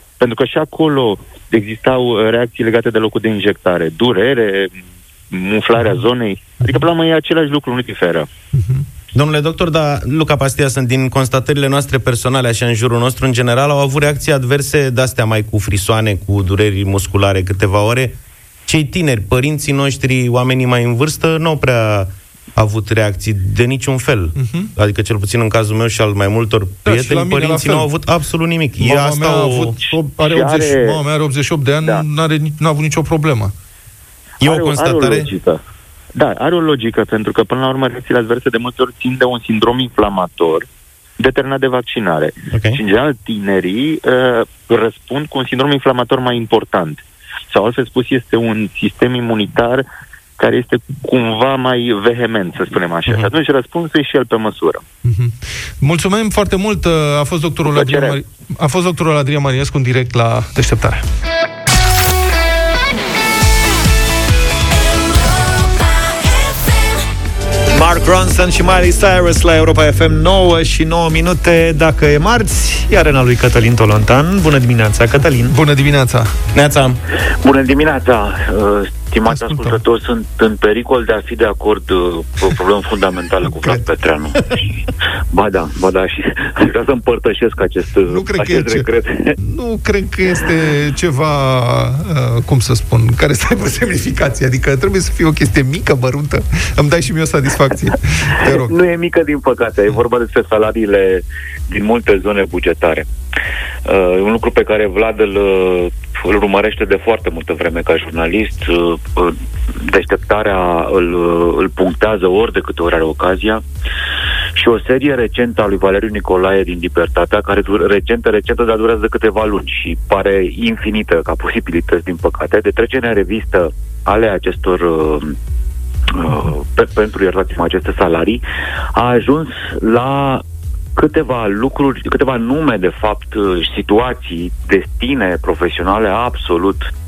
Pentru că și acolo existau uh, reacții legate de locul de injectare, durere, umflarea zonei. Adică, până la urmă, e același lucru, nu diferă. Uh-huh. Domnule doctor, dar Luca Pastia sunt din constatările noastre personale, așa în jurul nostru, în general, au avut reacții adverse de-astea mai cu frisoane, cu dureri musculare câteva ore. Cei tineri, părinții noștri, oamenii mai în vârstă, nu au prea avut reacții de niciun fel. Uh-huh. Adică, cel puțin în cazul meu și al mai multor da, prieteni, părinții nu au avut absolut nimic. Mama e asta mea, o... a avut, are 80, are... mama mea are 88 de ani, da. n-are, n-a avut nicio problemă. E are o constatare... Are o da, are o logică, pentru că până la urmă reacțiile adverse de multe ori țin de un sindrom inflamator determinat de vaccinare. Okay. Și în general tinerii uh, răspund cu un sindrom inflamator mai important. Sau altfel spus, este un sistem imunitar care este cumva mai vehement, să spunem așa. Uh-huh. Și atunci răspunsul e și el pe măsură. Uh-huh. Mulțumim foarte mult. A fost doctorul Adrian, Mari... a fost doctorul Adrian Marinescu în direct la deșteptare. Mark Ronson și Miley Cyrus la Europa FM 9 și 9 minute dacă e marți, iar în lui Cătălin Tolontan. Bună dimineața, Cătălin! Bună dimineața! Neața! Bună dimineața! Uh, stimați ascultători, sunt în pericol de a fi de acord uh, pe o problemă fundamentală cu Vlad Petreanu. ba da, ba da, și vreau să împărtășesc acest, nu cred acest că regret. Ce, nu cred că este ceva, uh, cum să spun, care să aibă semnificație. Adică trebuie să fie o chestie mică, măruntă. Îmi dai și mie o satisfacție. Te rog. Nu e mică, din păcate. E vorba despre salariile din multe zone bugetare. Uh, un lucru pe care Vlad îl, uh, îl urmărește de foarte multă vreme ca jurnalist. Uh, uh deșteptarea îl, uh, îl punctează ori de câte ori are ocazia. Și o serie recentă a lui Valeriu Nicolae din Libertatea, care recentă, recentă, dar durează de câteva luni și pare infinită ca posibilități, din păcate, de trecere în revistă ale acestor uh, uh, pe, pentru, iertați-mă, aceste salarii, a ajuns la câteva lucruri, câteva nume, de fapt, situații, destine profesionale absolut